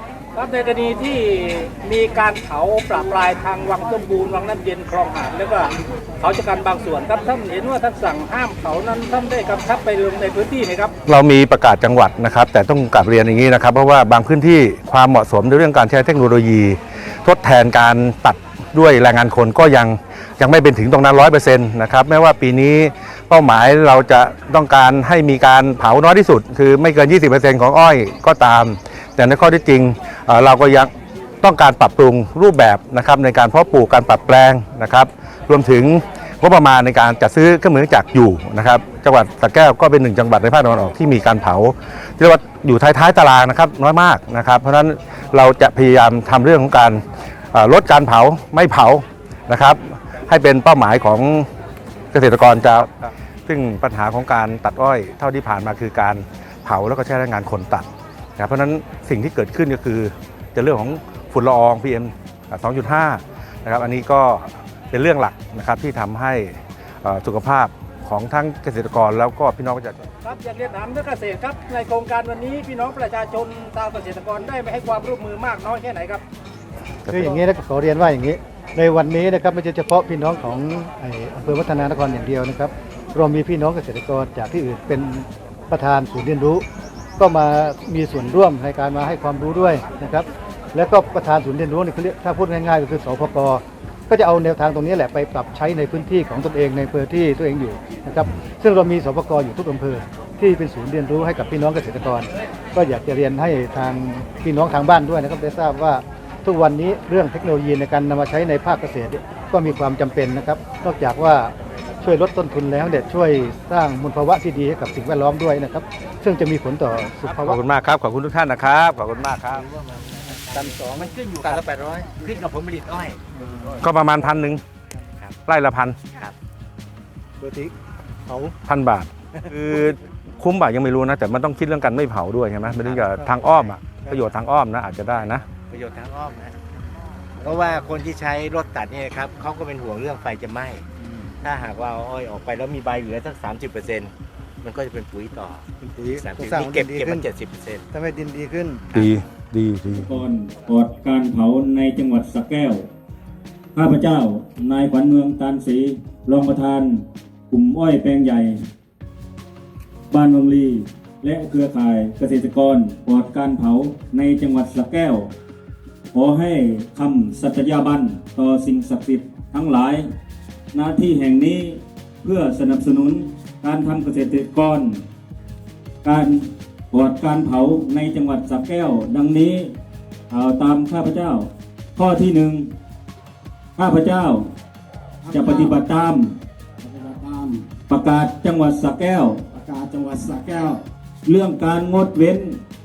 ครับในกรณีที่มีการเผาปราบปรายทางวังต้นบูนวังน้ำเย็นคลองหาดแล้วก็เขาจะกันบางส่วนครับท่านเห็นว่าท่านสั่งห้ามเผานั้นท่านได้กำชับไปลงในพื้นที่ไหมครับเรามีประกาศจังหวัดนะครับ แต่ต้องกลับเรียนอย่างนี้นะครับ เพราะว่าบางพื้นที่ความเหมาะสมในเรื่องการใช้เทคโนโลยี ทดแทนการตัดด้วยแรงงานคนก็ยังยังไม่เป็นถึงตรงนั้นร้อยเปอร์เซ็นต์นะครับแม้ว่าปีนี้เป้าหมายเราจะต้องการให้มีการเผาน้อยที่สุด คือไม่เกิน 20%ของอ้อยก็ตาม แต่ในข้อที่จริง เราก็ยังต้องการปรับปรุงรูปแบบนะครับในการเพาะปลูกการปรับแปลงนะครับรวมถึงงบประมาณในการจัดซื้อเครื่องมือจักรอยู่นะครับจังหวัดสระแก้วก็เป็นหนึ่งจังหวัดในภาคตะวันออกที่มีการเผาเรียกว่าอยู่ท้ายๆตารางนะครับน้อยมากนะครับ เพราะฉะนั้นเราจะพยายามทำเรื่องของการลดการเผาไม่เผานะครับ ให้เป็นเป้าหมายของเกษตรกรจะซึ่งปัญหาของการตัดอ้อยเท่าที่ผ่านมาคือการเผาแล้วก็ใช้แรงงานคนตัด นะครับเพราะฉะนั้นสิ่งที่เกิดขึ้นก็คือจะเรื่องของฝุ่นละออง PM 2.5 นะครับอันนี้ก็เป็นเรื่องหลักนะครับที่ทำให้เอ่อสุขภาพของทั้งเกษตรกรแล้วก็พี่น้องประชาชนครับอยากเรียนถามนักเกษตรครับในโครงการวันนี้พี่น้องประชาชนชาวเกษตรกรได้ไปให้ความร่วมมือมากน้อยแค่ไหนครับคืออย่างนี้นะขอเรียนว่าอย่างนี้ ในวันนี้นะครับไม่ใช่เฉพาะพี่น้องของไอ้อำเภอวัฒนานครอย่างเดียวนะครับเรามีพี่น้องเกษตรกรจากที่อื่นเป็นประธานศูนย์เรียนรู้ ก็มามีส่วนร่วมในการมาให้ความรู้ด้วยนะครับ แล้วก็ประธานศูนย์เรียนรู้เนี่ยเขาเรียกถ้าพูดง่ายๆก็คือสพกก็จะเอาแนวทางตรงนี้แหละไปปรับใช้ในพื้นที่ของตนเองในอำเภอที่ตัวเองอยู่นะครับซึ่งเรามีสพกอยู่ทุกอำเภอที่เป็นศูนย์เรียนรู้ให้กับพี่น้องเกษตรกร ก็อยากจะเรียนให้ทางพี่น้องทางบ้านด้วยนะครับได้ทราบว่าทุกวันนี้เรื่องเทคโนโลยีในการนำมาใช้ในภาคเกษตรก็มีความจำเป็นนะครับ นอกจากว่า ช่วยลดต้นทุนแล้วเนี่ยช่วยสร้างมลภาวะที่ดีให้กับสิ่งแวดล้อมด้วยนะครับ ซึ่งจะมีผลต่อสุขขภาอบวะคุณมากครับขอบคุณทุกท่านนะครับขอบคุณมากครับตันสองมันขึ้นอยู่ตันละแปดร้อยขึ้นกับผลผลิตอ้อย ก็ประมาณพันหนึ่งครับ ไร่ละพันเบอร์ทิกเขาพันบาท คือคุ้มบ่ายังไม่รู้นะ แต่มันต้องคิดเรื่องการไม่เผาด้วยใช่ไหมไม่ได้กับทางอ้อมอะประโยชน์ทางอ้อมนะอาจจะได้นะ ประโยชน์ทางอ้อมนะเพราะว่าคนที่ใช้รถตัดเนี่ยครับเขาก็เป็นห่วงเรื่องไฟจะไหม้ ถ้าหากว่าเอาอ้อยออกไปแล้วมีใบเหลือสักสามสิบเปอร์เซ็นต์มันก็จะเป็นปุ๋ยต่อเป็นปุ๋ยสามต้อสิงบสร้างนี่เก็บดินดีเก็บขึ้มานเจ็ดสิบเปอร์เซ็นต์ทำให้ดินดีขึ้น ดีดีดีก่อนปลอดการเผาในจังหวัดสระแก้ว ข้าพเจ้า นายขวัญเมืองตานศรีรองประธาน กลุ่มอ้อยแปลงใหญ่ บ้านวังลี และเครือข่ายเกษตรกรปลอดการเผาในจังหวัดสระแก้ว ขอให้คำสัตยาบันต่อสิ่งศักดิ์สิทธิ์ทั้งหลาย หน้าที่แห่งนี้เพื่อสนับสนุนการทำเกษตรกร การปลอดการเผาในจังหวัดสระแก้ว ดังนี้เอาตามข้าพเจ้า ข้อที่หนึ่งข้าพเจ้าจะปฏิบัติตามปฏิบัติตามประกาศจังหวัดสระแก้ว ประกาศจังหวัดสระแก้ว เรื่องการงดเว้น